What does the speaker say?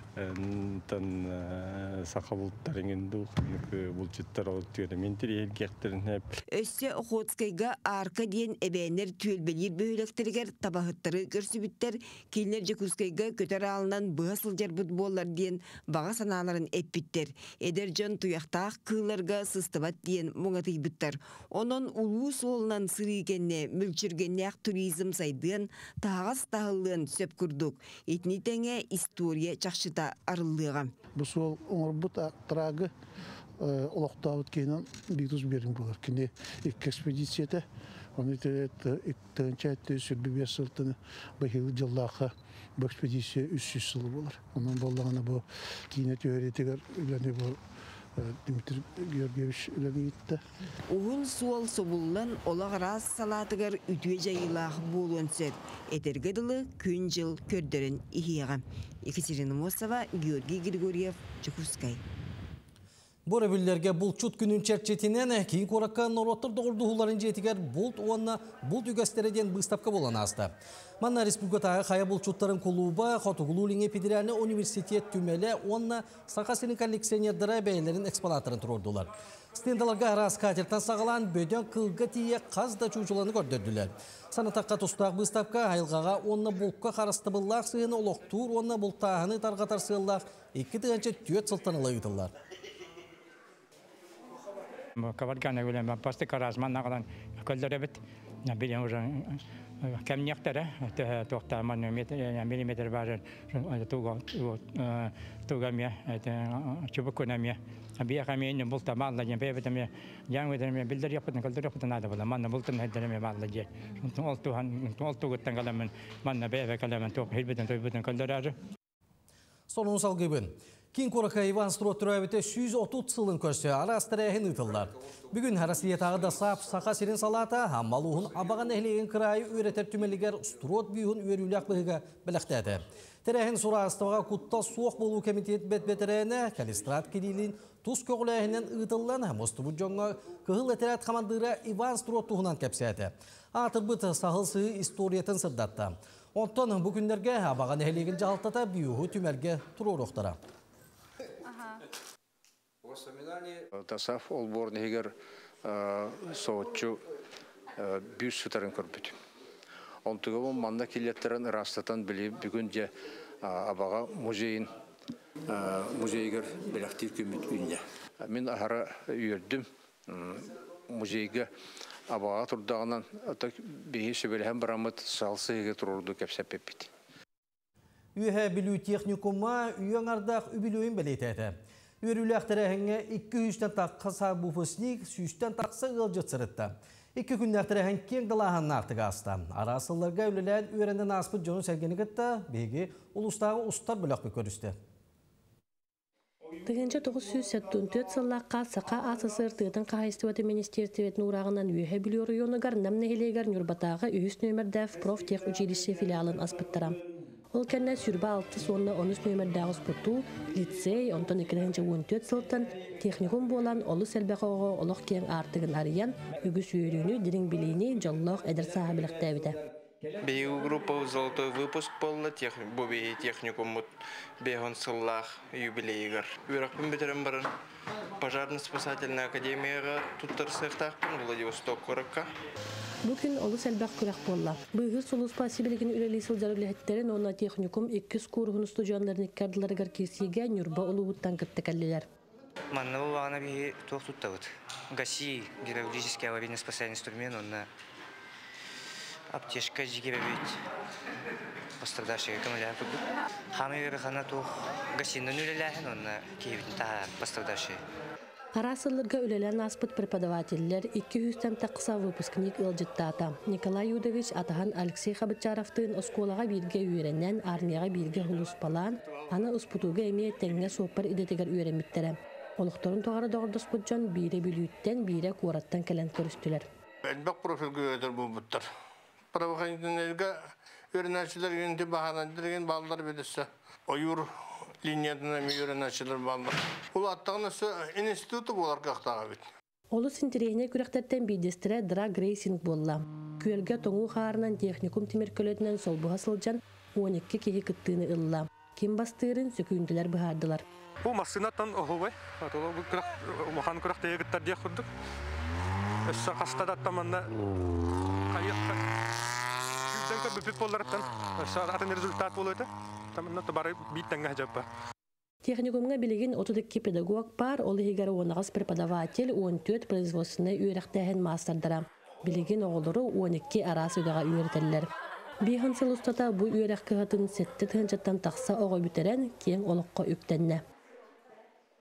хоксарба хола. Тон сақабылттарыңын дух булчыттар ол түйені мен тирейін кектерін хеп. Өссе Охотскайга арка дейін әбәнер түйелбелер бөйлектергер табахыттары көрсүбіттер кейлер Жекускайга көтер алынан бұғасыл жар болар дейін баға саналарын әппіттер. Эдер жон туяқтақ кыларга сыстыбат дейін мұңатыйбыттар. Онын улуу солынан сырыгенне мүлчіргенне туризм сайдыын тағас тағылын сөп күрдік. Етнитеңе история чақшыта арылыға. Бұл сол оңырбыт ақтырағы олықтауыт кейінен бигдус берін болар. Кіне екі экспедицияда оны тәнчә әтті сүрбі бес сылтыны бахилы жыллақы бұл экспедиция 300 сылы болар. Онан болағына бұл кейіне түйеретігер үләне бұл Дмитрий Георгиевич етті. Уғын суол собуллан олақ рас салатыгар үтуе жайылақ болуын сөп. Этергеділі күн жыл көрдерін. Екатерина Мосова, Георгий Григорьев, Чекускай. Бора бүллерге бұл чут күнін чәрчетінен кейін қораққа нороттыр доғырдығыларын жетігер бұлт оңна бұлт үгестереден бұстапқа болан асты. Манна республикатағы қая бұл чуттарын құлуба Хотуғылулинге федеральный университет түмелі онна сақасының коллекционердері бәйлерін экспонаттарын тұрордылар. Стендаларға арас катертан сағалан бөден қылға тие қазда чучуланы көрдірділер. Санатаққа тұстақ бұстапқа айылғаға онна бұллақ сыйыны олықтур, онна бұлттағыны тарғатар сыйлақ, екі тігінші түйет сылтанылы ұйтылар. Каваргана үлем пасты каразман уже миллиметр бар туга туга ме чубук көне бия камен бул тамалла жем бебе теме яң ведер ме билдер була манна ол тухан ол тугуттан каламын манна бебе каламын хилбетен Сонун салгыбын. Кин Корака Иван Стротуравите 130 сылын көрсе арастырайын ұтылар. Бүгін Харасия тағы да сап сақа сирен салата, хаммалуғын абаған әхлеген кырайы өретер түмелігер Строт бүйін өрілік бұғыға біліқтәді. Тәрәхін сұра астыға құтта суық болу комитет бет-бетерәне Калистрат Кирилин тұз көғіләйінен ұтылан мұстыбы жоңға кығыл әтерәт Иван Строт тұғынан кәпсәді. Атыр бұт сағыл историятын сырдатты. Онтан бүгіндерге абаған әхлеген жағалтата бүйіғі түмерге тұрор оқтара. Тасаф ол борнегер соотчу бюс сутарын көрбүт. Онтуга ол манда килеттерин растатан били бүгүн же абага музейин музейгер белактив көмүт үйүнө. Мен ахара үйөрдүм музейге абага турдагынан бейи сөбелем барамыт салсыйга турурду кепсеппит. Үйе білүү техникума үйеңардақ үбілуін білететі. Үріләқтірәхіңе 200-тен таққа сабу фосник, 100-тен тақса ғылжыт сырытты. Екі күндәқтірәхін кең дылағын артық асты. Арасыларға үлілән үйренден аспыт жону сәргені күтті, беге ұлыстағы ұстар бүліқ көрісті. Тыгынча 974 сыллаққа сақа асысыр тыытын қағайстываты министерстветін урағынан үйе білер районығар намнегелегер Нюрбатағы үйіс нөмірдәв профтех училище филиалын аспыттарам. Ол кәнне сүрбі алты сонны 13 нөмірдәғы спорту, лицей, онтон 214 сылтын, техникум болан олы сәлбәқоғы олық кен артығын ариян, үгіс үйріні дирин білейні жоллық әдір саға. Бейу группа «Золотой выпуск» полла тех, буби техникум вот бегон сыллах юбилейгар. Үрақпын бітерім барын пожарно-спасательная академияға туттар сықтақпын Владивосток қорыққа. Бүгін олы сәлбәқ күрәк болла. Бұйғыр солу спасибелігін үлелі сылжар үләхеттерін онна техникум 200 курғын студионларын иккардыларыгар кесиге нүрба олуғыттан кіртті кәллелер. Манна ана би тох тут вот. Гаси гидравлический аварийно спасательный инструмент, он на аптешка жиге бит. Пострадавшие камаля тут. Хамы хана тох гасиннан үлеләһен, он на киевин та пострадавшие. Арасылырга үлелен аспыт преподавательлер 200-тен тақса выпускник ылжыттата. Николай Юдович атахан Алексей Хабычаровтын осколаға бирге үйренен армияға бирге хулуспалан, аны успутуга эме теңге сопар идетегер үйренмиттері. Олықтарын тоғары доғырдыс бұджан бире бүлүйттен, бире куараттан кәлен көрістілер. Әлбәк профилге өтір бұл бұттар. Правоохранительныйға үйренәшілер үйренті бағанандырген балдар бедісі. Ойыр линиятына ми үйренәшілер балдар. Бұл аттағын өсі институты болар қақтаға бит. Олы синтерейне күрәктәртен бидестіре драг рейсинг болла. Күелге тоңу харынан техникум тимеркөлетінен сол бұға сылжан 12 кеге кыттыны ылла. Ким бастырын сөкүйінділер бұхардылар. Бұл машинаттан күрәк, махан күрәк тегіттер дек құрдық. Өссі қастадаттаманна қайыққа. Күлден көр бүпіп боларыптан. Өссі атын результат бол өті. Таманна бары биттенге жаппа. Техникумга билигин 32 педагог бар, ол егер онағыз преподаватель 14 производственный үйрәқтәһен мастардара. Билигин оғылыры 12 арасы үдіға үйретелер. Бихан сылыстата бу үйрәк кығатын сетті тығынчаттан тақса оғы бүтерен кең олыққа үктенне.